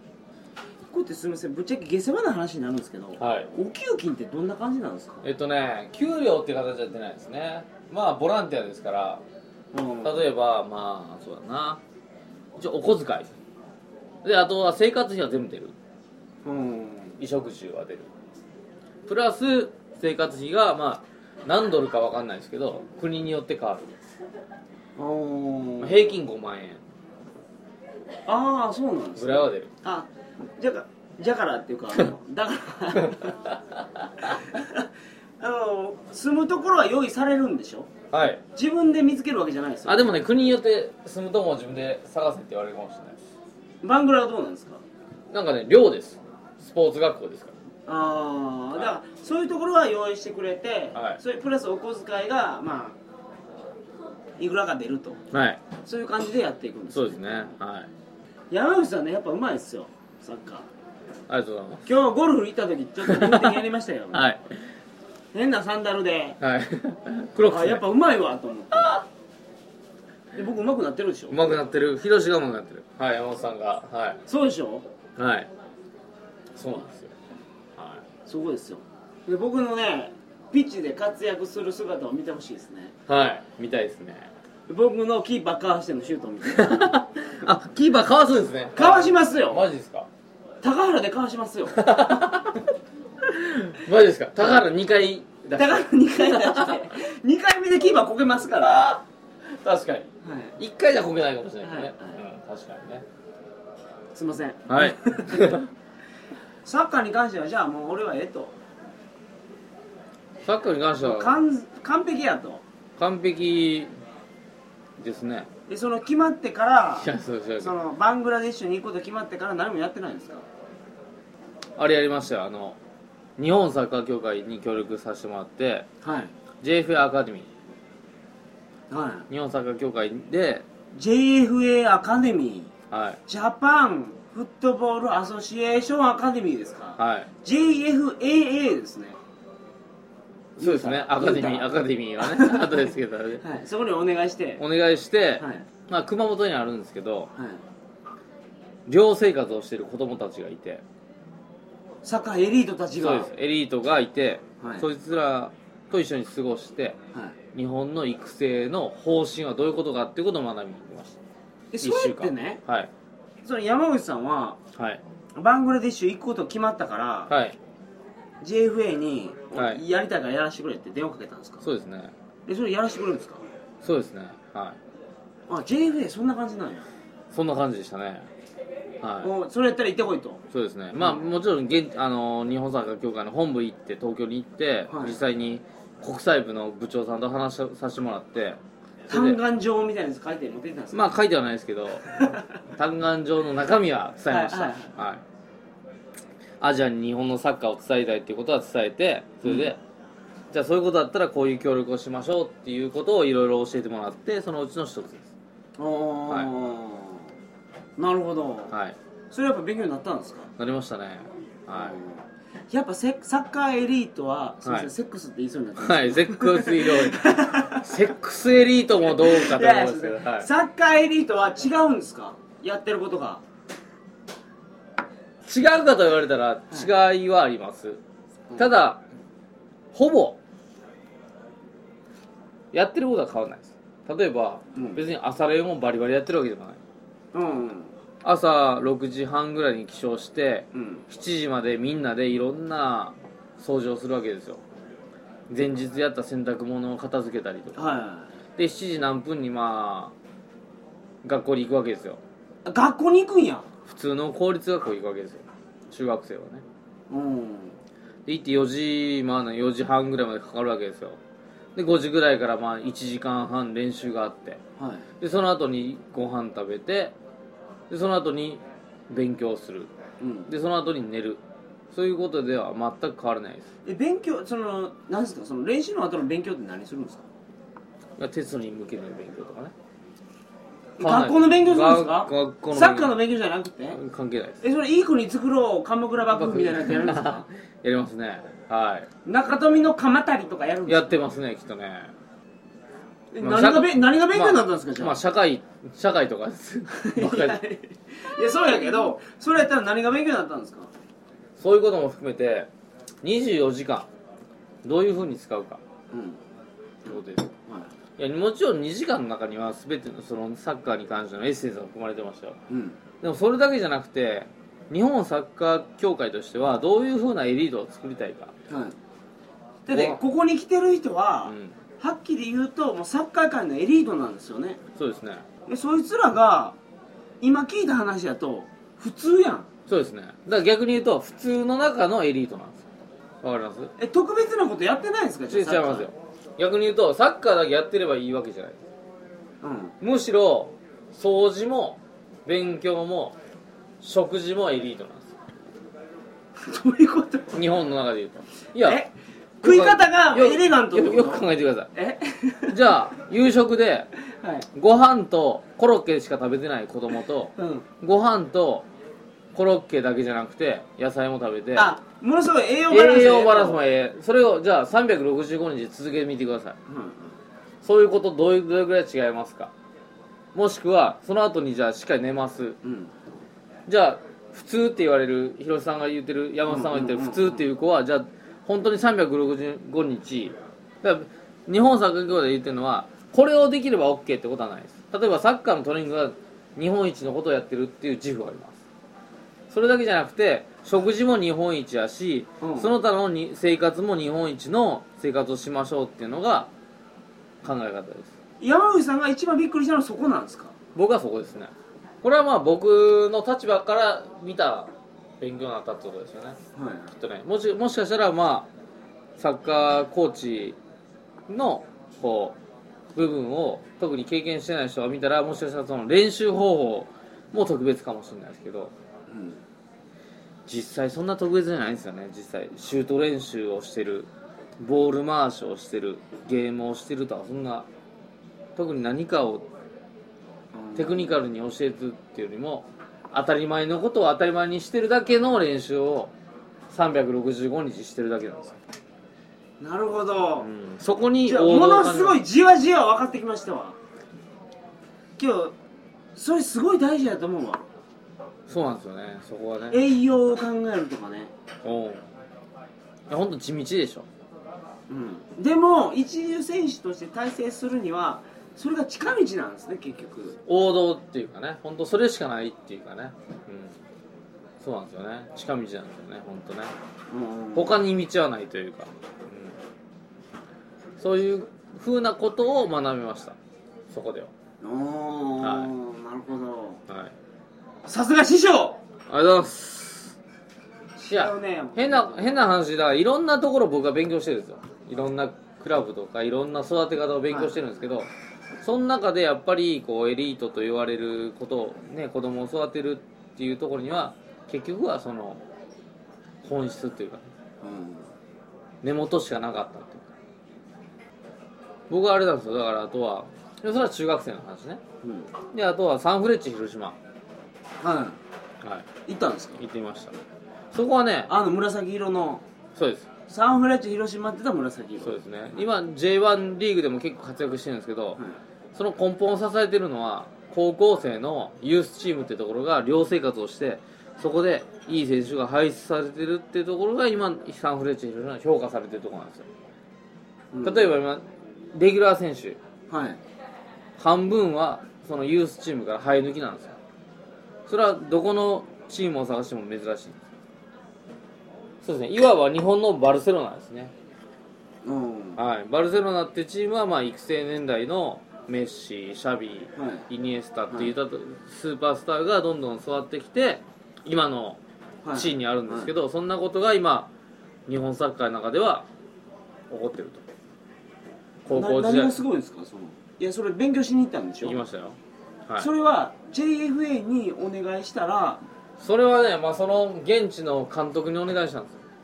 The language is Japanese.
こうってすみませんぶっちゃけ下世話な話になるんですけど、はいお給金ってどんな感じなんですか、えっとね給料って形は出ないですねまあボランティアですからうん例えばまあそうだな一応お小遣いであとは生活費は全部出るうん衣食住は出るプラス生活費がまあ何ドルか分かんないですけど国によって変わうんる平均5万円ああそうなんですぐねらいは出るあじゃかじゃからっていうかあ のだから あの住むところは用意されるんでしょはい自分で見つけるわけじゃないですよあでもね国によって住むとこも自分で探せって言われるかもしれないですバングラはどうなんですかなんかね寮ですスポーツ学校ですかああだからそういうところは用意してくれて、はいそれプラスお小遣いがまあいくらか出るとらはいそういう感じでやっていくんですそうよですねはい山口さんねやっぱうまいですよサッカーありがとうございます今日ゴルフ行った時ちょっと運転やりましたよ はい変なサンダルではい 黒くあやっぱうまいわと思ってで僕うまくなってるでしょうまくなってるヒロシがうまくなってるはい山本さんがはそうでしょいはいそうなんですよはそこですよで僕のねピッチで活躍する姿を見てほしいですねいはい見たいです ね僕のキーパーかわしてのシュート を見てあキーパーかわすんですねかわしますよマジですか 高原でかわしますよマジですか高原2回だだから2回出して2回目でキーパーこけますから、は 確かにい、 1回じゃこけないかもしれないけどね、はういん確かにねすいませんはい サッカーに関してはじゃあもう俺はええと サッカーに関しては完完璧やと完璧ですねでその決まってからいやそうそうそのバングラデシュに行くこと決まってから何もやってないんですかあれやりましたよあの日本サッカー協会に協力させてもらってはい JFA アカデミーは日本サッカー協会でい JFA アカデミーはいジャパンフットボールアソシエーションアカデミーですか、はい JFAA ですねそうですねアカデミ言うーたアカデミーは ね後ですけどねはいそこにお願いしてお願いして、はいまあ、熊本にあるんですけどはい寮生活をしてる子供たちがいてサッカーエリートたちがそうですエリートがいて、はいそいつらと一緒に過ごしてはい日本の育成の方針はどういうことかっていうことを学びに行きましたで一そうや週って間ねはいその山口さんははいバングラディッシュ行くこと決まったから、はい JFA に、はいやりたいからやらしてくれって電話かけたんですかそうですねでそれやらしてくれるんですかそうですねはいあ JFA そんな感じなんや、そんな感じでしたねはいおそれやったら行ってこいとそうですねまあもちろん現あの日本サッカー協会の本部行って東京に行って、はい実際に国際部の部長さんと話しさせてもらってそれ嘆で願状みたいなやつ書いて持ってきたんですか、まあ書いてはないです けど嘆願状の中身は伝えましたははいい、はいアジアに日本のサッカーを伝えたいっていうことは伝えてそれで、じゃあそういうことだったらこういう協力をしましょうっていうことをいろいろ教えてもらってそのうちの一つですおー、なるほど、はいそれやっぱ勉強になったんですかなりましたねはやっぱセサッカーエリートはすいません、はいセックスって言いそうになったいんですはいセックスエリートセックスエリートもどうかい と思いやいまやすけど、はい、サッカーエリートは違うんですかやってることが違うかと言われたら違いはあります、うんただほぼやってることは変わらないです例えば、うん別に朝練をバリバリやってるわけでもないうんうん朝6時半ぐらいに起床してうん7時までみんなでいろんな掃除をするわけですよ前日やった洗濯物を片付けたりとかはで7時何分にまあ学校に行くわけですよい学校に行くんや普通の公立学校行くわけですよ中学生はねうんで行って4時まあね4時半ぐらいまでかかるわけですよで5時ぐらいからまあ1時間半練習があってはいでその後にご飯食べてでその後に勉強するうんでその後に寝るそういうことでは全く変わらないですえ勉強そのなんですかその練習の後の勉強って何するんですかまあテストに向ける勉強とかね学校の勉強するんですか学学校の勉強サッカーの勉強じゃなくて関係ないですえそれいい国作ろう鎌倉幕府みたいなやつやるんですかやりますねは中富の鎌足りとかやるんいでやすってますねきっとねえまあ何がべ何が勉強になったんまですかあじゃあまあ社会社会とかですばっかり いやそうやけどそれやったら何が勉強になったんですかそういうことも含めて24時間どういうふうに使うかうんってことですはいいやもちろん2時間の中には全てのそのサッカーに関してのエッセンスが含まれてましたようんでもそれだけじゃなくて日本サッカー協会としてはどういうふうなエリートを作りたいか、はいだってここに来てる人うは、ん、はっきり言うともうサッカー界のエリートなんですよねそうですねでそいつらが今聞いた話だと普通やんそうですねだから逆に言うと普通の中のエリートなんですよわかりますえ特別なことやってないんですか違いますよ、逆に言うとサッカーだけやってればいいわけじゃないサッカーうん、むしろ掃除も勉強も食事もエリートなんですどういうこと日本の中で言うといえ食い方がエレガントってよこくよくと考えてくださえいじゃあ夕食で はいご飯とコロッケしか食べてない子供とうんご飯とコロッケだけじゃなくて野菜も食べてあものすごい栄養バランス栄養バランスもえええそれをじゃあ365日続けてみてくださいえとうんそういうことどういうどれぐらい違いますかもしくはその後にじゃあしっかり寝ますうんじゃあ普通って言われる広瀬さんが言ってる山本さんが言ってるうんうん普うんうん通っていう子はじゃあ本当に365日だから日本サッカー協会で言ってるのはこれをできれば OK ってことはないです例えばサッカーのトレーニングが日本一のことをやってるっていう自負がありますそれだけじゃなくて食事も日本一やし、うんその他のに生活も日本一の生活をしましょうっていうのが考え方です山口さんが一番びっくりしたのはそこなんですか僕はそこですねこれはまあ僕の立場から見た勉強になったってことですよねはいきっとねもしもしかしたらまあサッカーコーチのこう部分を特に経験してない人が見たらもしかしたらその練習方法も特別かもしれないですけどうん実際そんな特別じゃないんですよね実際シュート練習をしてるボール回しをしてるゲームをしてるとはそんな特に何かをテクニカルに教えるっていうよりも当たり前のことを当たり前にしてるだけの練習を365日してるだけなんですよ、なるほど、うん、そこにじゃあ王も道をの感じすごいじわじわ分かってきましたわ今日それすごい大事だと思うわそうなんですよねそこはね栄養を考えるとかねおういやほんと地道でしょうん、でも一流選手として大成するにはそれが近道なんですね結局王道っていうかね本当それしかないっていうかね、うん、そうなんですよね近道なんですよね本当ね他に道はないというか、うん、そういう風なことを学びましたそこでおお、はなるほどははいさすが師匠ありがとうございますいあやのね変な変な話だからいろんなところ僕は勉強してるんですよいろんなクラブとかいろんな育て方を勉強してるんですけど、その中でやっぱりこうエリートと言われることをね子供を育てるっていうところには結局はその本質っていうかう根元しかなかったっていうか僕はあれなんですよだからあとはそれは中学生の話ねん、うん、であとはサンフレッチェ広島ははいい行ったんですか行ってみましたそこはねあの紫色のそうですサンフレッチェ広島って言ったら紫色そうですね今 J1 リーグでも結構活躍してるんですけど、はいその根本を支えてるのは高校生のユースチームってところが寮生活をしてそこでいい選手が輩出されてるってところが今サンフレッチェ広島は評価されてるところなんですよ、うん例えば今レギュラー選手はい半分はそのユースチームから生え抜きなんですよそれはどこのチームを探しても珍しいんですよそうですねいわば日本のバルセロナですねうんははい、バルセロナってチームはまあ育成年代のメッシ、シャビ、イニエスタっていうたとスーパースターがどんどん育ってきて今のい地位にあるんですけど、そんなことが今日本サッカーの中では起こってると高な校時何代がすごいんですかそのいやそれ勉強しに行ったんでしょ行きましたよ、はい、そそれれは JFA にお願いしたらはね、まあ、その現地の監督にお願いしたんですよ